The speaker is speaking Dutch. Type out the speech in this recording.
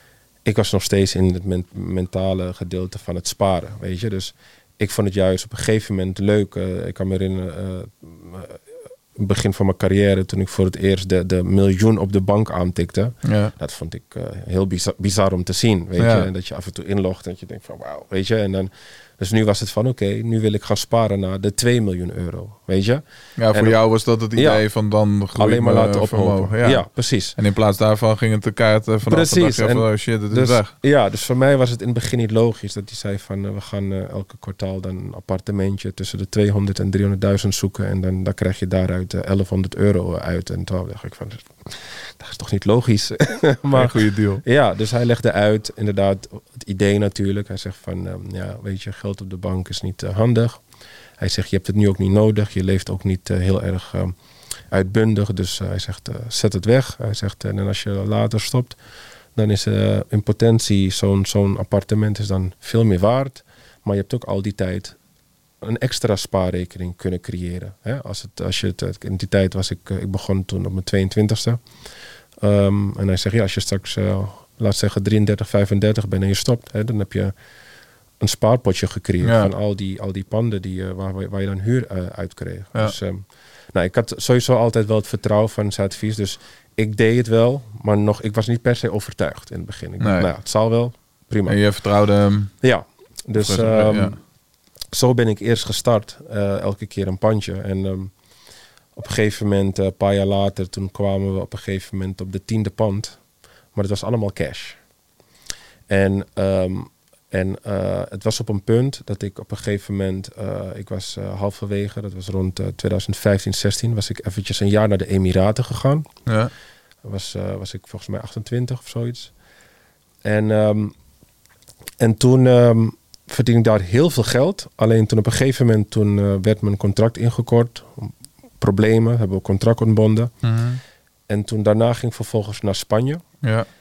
ik was nog steeds in het men- mentale gedeelte van het sparen, weet je. Dus ik vond het juist op een gegeven moment leuk. eh, ik kan me herinneren, eh, het begin van mijn carrière, toen ik voor het eerst de, de miljoen op de bank aantikte. Ja. Dat vond ik eh, heel bizar, bizar om te zien, weet Ja. je. En dat je af en toe inlogt en dat je denkt van wauw, weet je. En dan, dus nu was het van oké, nu wil ik gaan sparen naar de 2 miljoen euro, weet je. ja, voor En- jou was dat het idee Ja. van dan Alleen maar laten ophopen. Ja. Ja. precies. En in plaats daarvan ging het de kaart eh, vanaf. Precies. En, en oh shit, het is Dus, weg. ja, dus voor mij was het in het begin niet logisch dat hij zei van eh, we gaan eh, elke kwartaal dan een appartementje tussen de 200 en 300.000 zoeken en dan, dan krijg je daaruit eh, 1100 euro uit. En toen dacht ik van dat is toch niet logisch. Maar een goede deal. ja, dus hij legde uit inderdaad het idee natuurlijk. Hij zegt van ehm, ja, weet je, geld op de bank is niet eh, handig. Hij zegt je hebt het nu ook niet nodig. Je leeft ook niet eh, heel erg ehm, uitbundig. Dus eh, hij zegt zet het weg. Hij zegt en als je later stopt, dan is in potentie zo'n zo'n appartement is dan veel meer waard. Maar je hebt ook al die tijd een extra spaarrekening kunnen creëren. Hè? Als het, als je het, in die tijd was ik, ik begon toen op mijn 22e. Ehm, en hij zegt, ja, als je straks, eh, laat zeggen, 33, 35 bent en je stopt, hè, dan heb je een spaarpotje gecreëerd Ja. van al die, al die panden die, eh, waar, waar je dan huur eh, uit kreeg. Ja. Dus ehm, nou, ik had sowieso altijd wel het vertrouwen van zijn advies. Dus ik deed het wel, maar nog, ik was niet per se overtuigd in het begin. Ik dacht, Nee. nou ja, het zal wel, prima. En je vertrouwde hem. Ja, dus ehm, ja. zo ben ik eerst gestart. elke keer een pandje. En op een gegeven moment, eh, een paar jaar later, toen kwamen we op een gegeven moment op de tiende pand. Maar het was allemaal cash. En, ehm, en eh, het was op een punt dat ik op een gegeven moment, eh, ik was eh, halverwege, dat was rond eh, 2015, 16, was ik eventjes een jaar naar de Emiraten gegaan Ja. was, was ik volgens mij 28 of zoiets. En, ehm, en toen ehm verdiende ik daar heel veel geld. Alleen toen op een gegeven moment toen, werd mijn contract ingekort. Problemen, hebben we contract ontbonden. Mhm. En toen daarna ging ik vervolgens naar Spanje. Ja.